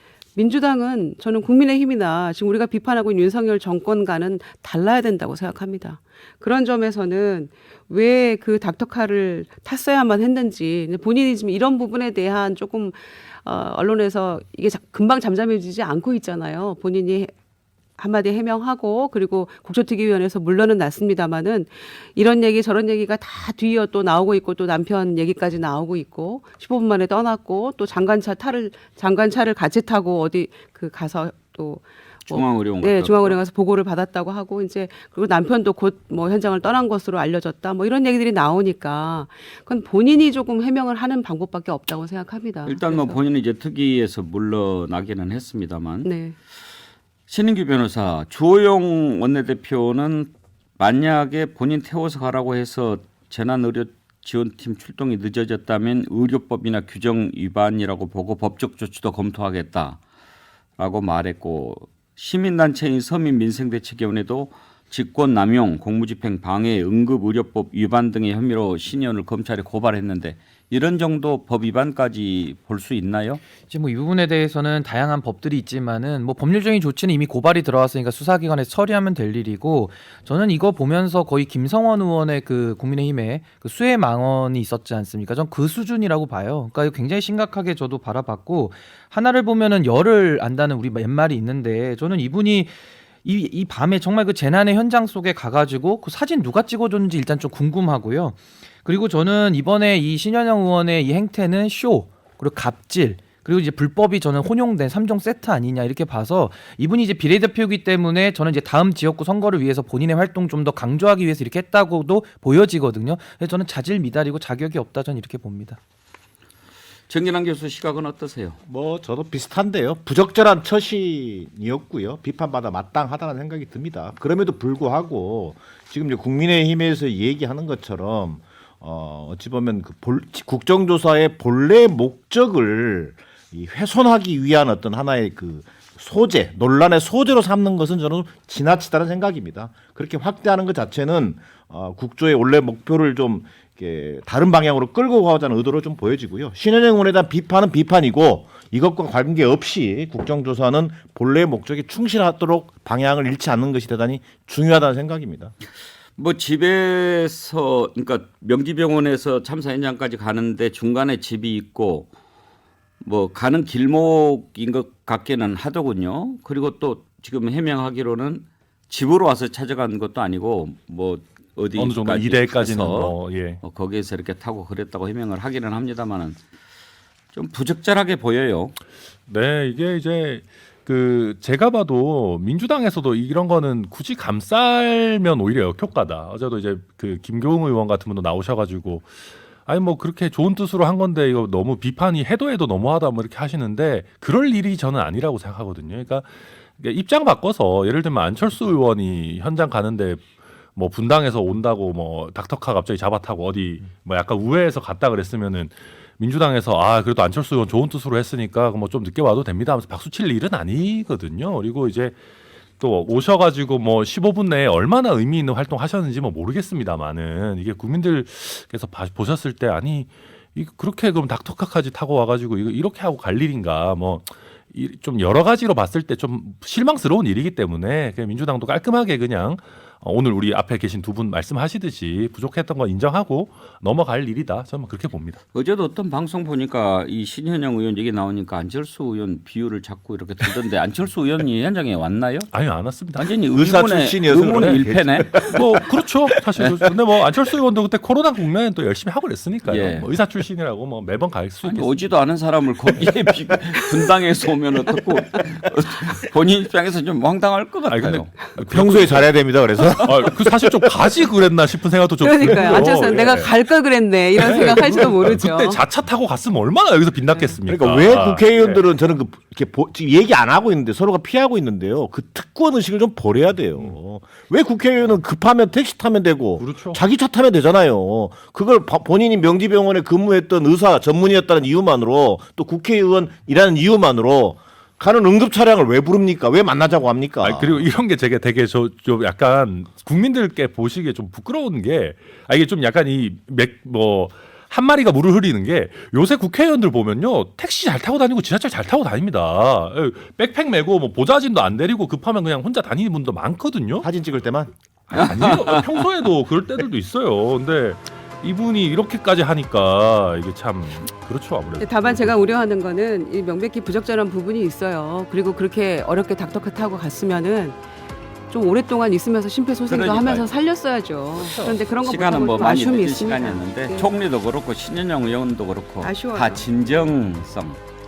민주당은 저는 국민의힘이나 지금 우리가 비판하고 있는 윤석열 정권과는 달라야 된다고 생각합니다. 그런 점에서는 왜 그 닥터카를 탔어야만 했는지 본인이 지금 이런 부분에 대한 조금 어, 언론에서 이게 자- 금방 잠잠해지지 않고 있잖아요. 본인이 한마디 해명하고 그리고 국조특위위원회에서 물러는 났습니다마는 이런 얘기 저런 얘기가 다 뒤이어 또 나오고 있고 또 남편 얘기까지 나오고 있고 15분 만에 떠났고 또 장관차 타를 장관차를 같이 타고 어디 그 가서 또 중앙의료원 네, 중앙은행 가서 보고를 받았다고 하고 이제 그리고 남편도 곧 뭐 현장을 떠난 것으로 알려졌다. 뭐 이런 얘기들이 나오니까 그건 본인이 조금 해명을 하는 방법밖에 없다고 생각합니다. 일단 뭐 본인이 이제 특위에서 물러나기는 했습니다만 네. 신인규 변호사 주호영 원내대표는 만약에 본인 태워서 가라고 해서 재난의료 지원팀 출동이 늦어졌다면 의료법이나 규정 위반이라고 보고 법적 조치도 검토하겠다 라고 말했고 시민단체인 서민민생대책위원회도 직권남용, 공무집행 방해, 응급의료법 위반 등의 혐의로 신 의원을 검찰에 고발했는데 이런 정도 법 위반까지 볼 수 있나요? 이제 뭐 이 부분에 대해서는 다양한 법들이 있지만은 뭐 법률적인 조치는 이미 고발이 들어왔으니까 수사기관에서 처리하면 될 일이고 저는 이거 보면서 거의 김성원 의원의 그 국민의힘의 그 수혜 망언이 있었지 않습니까? 전 그 수준이라고 봐요. 그러니까 굉장히 심각하게 저도 바라봤고 하나를 보면은 열을 안다는 우리 옛말이 있는데 저는 이분이 이, 이 밤에 정말 그 재난의 현장 속에 가가지고 그 사진 누가 찍어줬는지 일단 좀 궁금하고요. 그리고 저는 이번에 이 신현영 의원의 이 행태는 쇼 그리고 갑질 그리고 이제 불법이 저는 혼용된 삼종 세트 아니냐 이렇게 봐서 이분이 이제 비례대표이기 때문에 저는 이제 다음 지역구 선거를 위해서 본인의 활동 좀 더 강조하기 위해서 이렇게 했다고도 보여지거든요. 그래서 저는 자질 미달이고 자격이 없다 저는 이렇게 봅니다. 정진환 교수 시각은 어떠세요? 뭐 저도 비슷한데요. 부적절한 처신이었고요. 비판받아 마땅하다는 생각이 듭니다. 그럼에도 불구하고 지금 이제 국민의힘에서 얘기하는 것처럼 어 어찌 보면 그 볼, 국정조사의 본래 목적을 이 훼손하기 위한 어떤 하나의 그 소재, 논란의 소재로 삼는 것은 저는 지나치다는 생각입니다. 그렇게 확대하는 것 자체는 어, 국조의 원래 목표를 좀 이렇게 다른 방향으로 끌고 가자는 의도로 좀 보여지고요. 신현영 의원에 대한 비판은 비판이고 이것과 관계없이 국정조사는 본래 목적에 충실하도록 방향을 잃지 않는 것이 대단히 중요하다는 생각입니다. 뭐 집에서 그러니까 명지병원에서 참사 현장까지 가는데 중간에 집이 있고 뭐 가는 길목인 것 같기는 하더군요. 그리고 또 지금 해명하기로는 집으로 와서 찾아간 것도 아니고 뭐 어디 어느 정도 이대까지는 뭐 예. 어, 거기에서 이렇게 타고 그랬다고 해명을 하기는 합니다만은 좀 부적절하게 보여요. 네, 이게 이제 그 제가 봐도 민주당에서도 이런 거는 굳이 감쌀면 오히려 역효과다. 어제도 이제 그 김교웅 의원 같은 분도 나오셔가지고 아니 뭐 그렇게 좋은 뜻으로 한 건데 이거 너무 비판이 해도 해도 너무하다 뭐 이렇게 하시는데 그럴 일이 저는 아니라고 생각하거든요. 그러니까 입장 바꿔서 예를 들면 안철수 의원이 현장 가는데 뭐 분당에서 온다고 뭐 닥터카 갑자기 잡아타고 어디 뭐 약간 우회해서 갔다 그랬으면은 민주당에서 아 그래도 안철수 의원 좋은 뜻으로 했으니까 뭐 좀 늦게 와도 됩니다 하면서 박수 칠 일은 아니거든요. 그리고 이제 또 오셔가지고 뭐 15분 내에 얼마나 의미 있는 활동 하셨는지 뭐 모르겠습니다만은 이게 국민들께서 봐- 보셨을 때 아니 이 그렇게 그럼 닥터카까지 타고 와가지고 이거 이렇게 하고 갈 일인가 뭐. 이- 좀 여러 가지로 봤을 때 좀 실망스러운 일이기 때문에 그냥 민주당도 깔끔하게 그냥 어, 오늘 우리 앞에 계신 두 분 말씀하시듯이 부족했던 거 인정하고 넘어갈 일이다. 저는 그렇게 봅니다. 어제도 어떤 방송 보니까 이 신현영 의원 얘기 나오니까 안철수 의원 비유를 자꾸 이렇게 들던데 안철수 의원이 현장에 왔나요? 아니 안 왔습니다. 완전히 의사 출신이어서 의문의. 일패네. 뭐 그렇죠 사실 그렇죠. 근데 뭐 안철수 의원도 그때 코로나 국면에 또 열심히 하고 그랬으니까요. 예. 뭐 의사 출신이라고 뭐 매번 갈수 아니, 있겠습니다. 오지도 않은 사람을 거기에 비, 분당에서 오면 어떻고 본인 입장에서 좀 황당할 것 아니 같아요. 근데 평소에 잘해야 됩니다. 그래서 아, 그 사실 좀 가지 그랬나 싶은 생각도 좀 그러니까요. 들고요. 안철수 예. 내가 갈걸 그랬네 이런 생각할지도 모르죠. 그때 자차 타고 갔으면 얼마나 여기서 빛났겠습니까? 그러니까 왜 아, 국회의원들은 저는 그 이렇게 보- 지금 얘기 안 하고 있는데 서로가 피하고 있는데요. 그 특권 의식을 좀 버려야 돼요. 왜 국회의원은 급하면 택시 타면 되고 그렇죠. 자기 차 타면 되잖아요. 그걸 바- 본인이 명지병원에 근무했던 의사 전문의였다는 이유만으로 또 국회의원이라는 이유만으로 가는 응급 차량을 왜 부릅니까? 왜 만나자고 합니까? 아니, 그리고 이런 게 되게 되게 저, 좀 약간 국민들께 보시기에 좀 부끄러운 게 아, 이게 좀 약간 이맥뭐 한 마리가 물을 흐리는 게 요새 국회의원들 보면요 택시 잘 타고 다니고 지하철 잘 타고 다닙니다. 에, 백팩 메고 뭐 보좌진도 안 데리고 급하면 그냥 혼자 다니는 분도 많거든요. 사진 찍을 때만 아니, 아니요 평소에도 그럴 때들도 있어요. 근데 이분이 이렇게까지 하니까 이게 참 그렇죠 아무래도. 근데 다만 제가 우려하는 거는 이 명백히 부적절한 부분이 있어요. 그리고 그렇게 어렵게 닥터카 타고 갔으면은 좀 오랫동안 있으면서 심폐소생도 그러니까요. 하면서 살렸어야죠. 그런데 그런 거 시간은 못하고 뭐 좀 많이 아쉬움이 늦은 있습니다. 시간이었는데 네. 총리도 그렇고 신현영 의원도 그렇고 아쉬워요. 다 진정성,